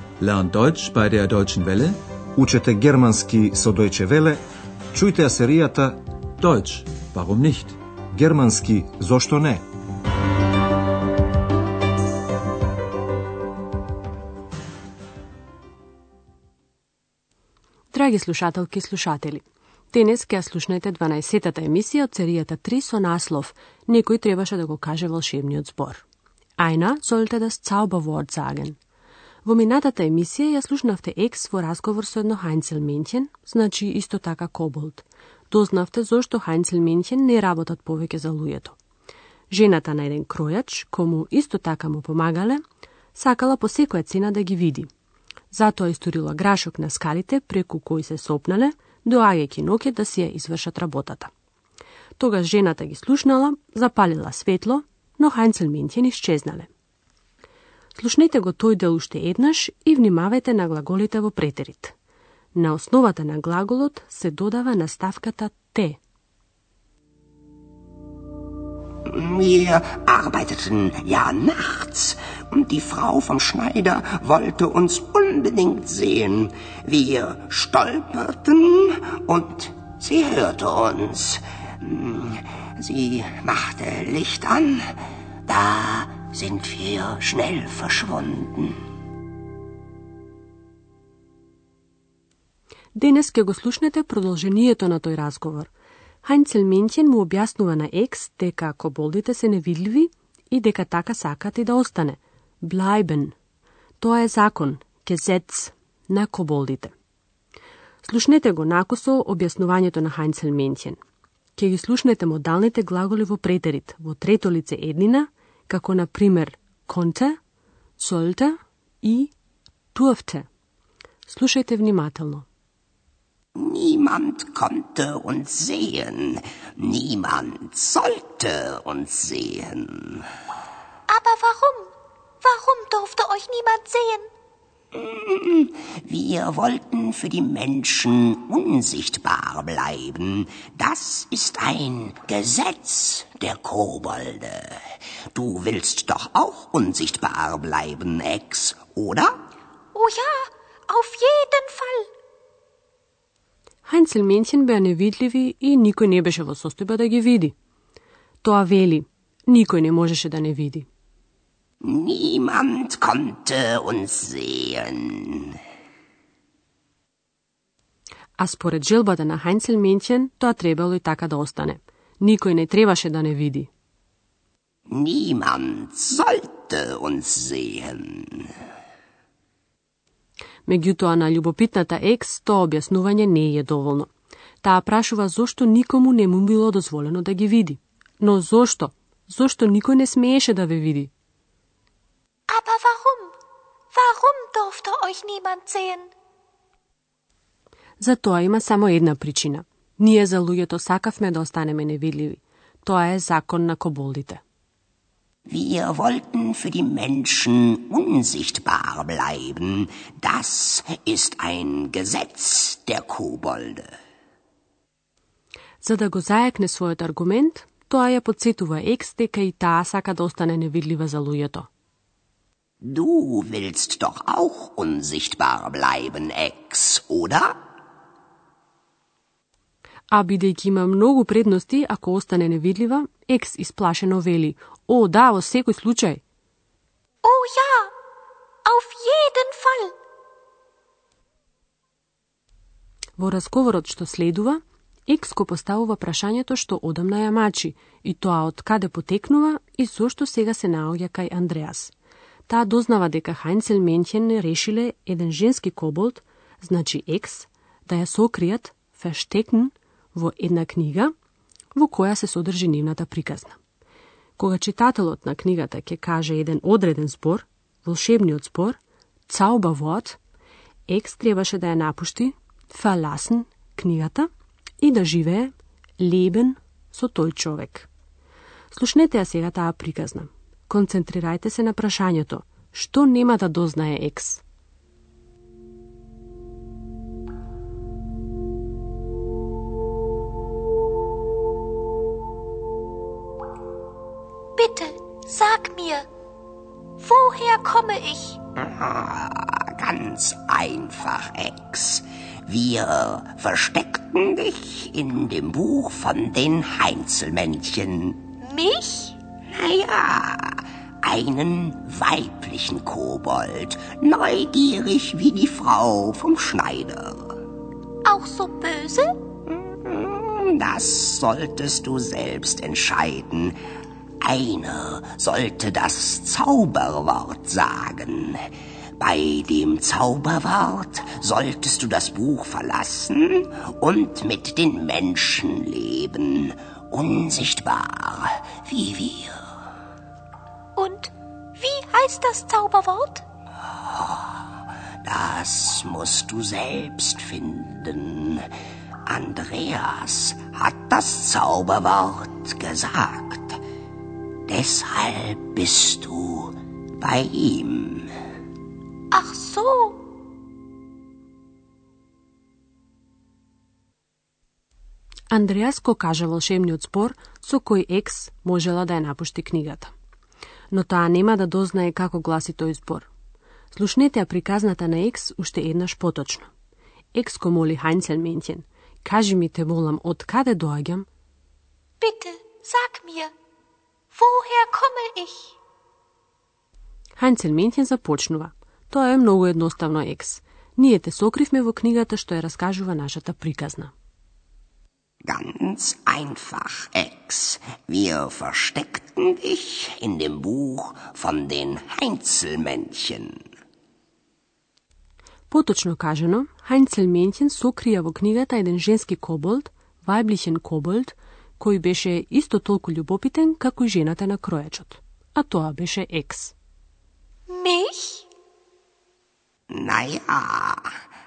Learn Deutsch bei der Deutschen Welle. Учете германски со Deutsche Welle, чујте ја серијата Deutsch, warum nicht? Германски зошто не? Драги слушателки и слушатели, денес ќе ја слушнете 12-тата емисија од серијата 3 со наслов Некој требаше да го каже волшебниот збор. Einer sollte das Zauberwort sagen. Во минатата емисија ја слушнавте екс во разговор со едно Хайнцелменќен, значи исто така коболт. Дознавте зошто Хайнцелменќен не работат повеќе за луѓето. Жената на еден кројач, кому исто така му помагале, сакала по секоја цена да ги види. Затоа историла грашок на скалите преку кои се сопнале, доаѓајќи ноќе да си ја извршат работата. Тогаш жената ги слушнала, запалила светло, но Хайнцелменќен исчезнале. Слушнете го тој дел уште еднаш и внимавајте на глаголите во претерит. На основата на глаголот се додава наставката те. Wir arbeiteten ja nachts und die Frau vom Schneider wollte uns unbedingt sehen. Wir stolperten und sie hörte uns. Sie machte Licht an, da sind wir schnell verschwunden. Денес ќе го слушнете продолжението на тој разговор. Хајнцел Менчен му објаснува на Екс дека коболдите се невидливи и дека така сакат и да остане. Блајбен. Тоа е закон, кезец на коболдите. Слушнете го накосо објаснувањето на Хајнцел Менчен. Ке ги слушнете модалните глаголи во претерит, во трето лице еднина, како на пример конте, солте и турфте. Слушајте внимателно. Niemand konnte uns sehen, niemand sollte uns sehen. Aber warum? Warum durfte euch niemand sehen? Wir wollten für die Menschen unsichtbar bleiben. Das ist ein Gesetz der Kobolde. Du willst doch auch unsichtbar bleiben, Ex, oder? Oh ja, auf jeden Fall. Heinzelmännchen Bernevitlivi i niko ne беше во состојба да ги види. Тоа вели, никој не можеше да не. Niemand konnte uns sehen. А според желбата на Хајнцел Менчен, тоа требало и така да остане. Никој не требаше да не види. Niemand sollte uns sehen. Меѓутоа на љубопитната екс тоа објаснување не е доволно. Таа прашува зошто никому не му било дозволено да ги види. Но зошто? Зошто никој не смееше да ве види? Aber warum? Warum durfte euch niemand sehen? За тоа има само една причина. Ние за луѓето сакавме да останеме невидливи. Тоа е закон на коболдите. Wir wollten für die Menschen unsichtbar bleiben. Das ist ein Gesetz der Kobolde. За да го зајакне својот аргумент, тоа ја подсетува екс дека и таа сака да остане невидлива за луѓето. Du willst doch auch unsichtbar bleiben, Ex, oder? А бидејќи има многу предности ако остане невидлива, екс исплашено вели: "О, да, во секој случај." Oh ja, auf jeden Fall. Во разговорот што следува, Екс го поставува прашањето што одамна ја мачи, и тоа од каде потекнува и зошто сега се наоѓа кај Андреас. Таа дознава дека Хайнцел Менхен решиле еден женски коболт, значи Екс, да ја сокријат, фештекн, во една книга, во која се содржи нивната приказна. Кога читателот на книгата ќе каже еден одреден збор, волшебниот збор, Zauberwort, Екс требаше да ја напушти, verlassen, книгата и да живее лебен со тој човек. Слушнете ја сега таа приказна. концентрирајте се на прашањето. Што нема да дознае Екс? Bitte, sag mir, woher komme ich? Ah, ganz einfach, Ex. Wir versteckten dich in dem Buch von den Heinzelmännchen. Mich? Naja, einen weiblichen Kobold, neugierig wie die Frau vom Schneider. Auch so böse? Das solltest du selbst entscheiden. Einer sollte das Zauberwort sagen. Bei dem Zauberwort solltest du das Buch verlassen und mit den Menschen leben, unsichtbar wie wir. Und wie heißt das Zauberwort? Das musst du selbst finden. Andreas hat das Zauberwort gesagt. Deshalb bist du bei ihm. Ach so. Андреас го кажело шемниот збор со кој Екс можела да ја напушти книгата. Но таа нема да дознае како гласи тој збор. Слушнете ја приказната на Екс уште еднаш поточно. Екс го моли Хайнцелментјен, кажи ми те молам, од каде доаѓам? Bitte, sag mir, woher komme ich? Хайнцелментјен започнува. Тоа е многу едноставно Екс. Ние те сокривме во книгата што ја раскажува нашата приказна. Ganz einfach, Ex. Wir versteckten dich in dem Buch von den Heinzelmännchen. Поточно кажано, Хайнцел Ментјен сокрија во книгата еден женски коболд, вајблихен коболд, кој беше исто толку љубопитен како и жената на кројачот. А тоа беше Екс. Mich? Naja,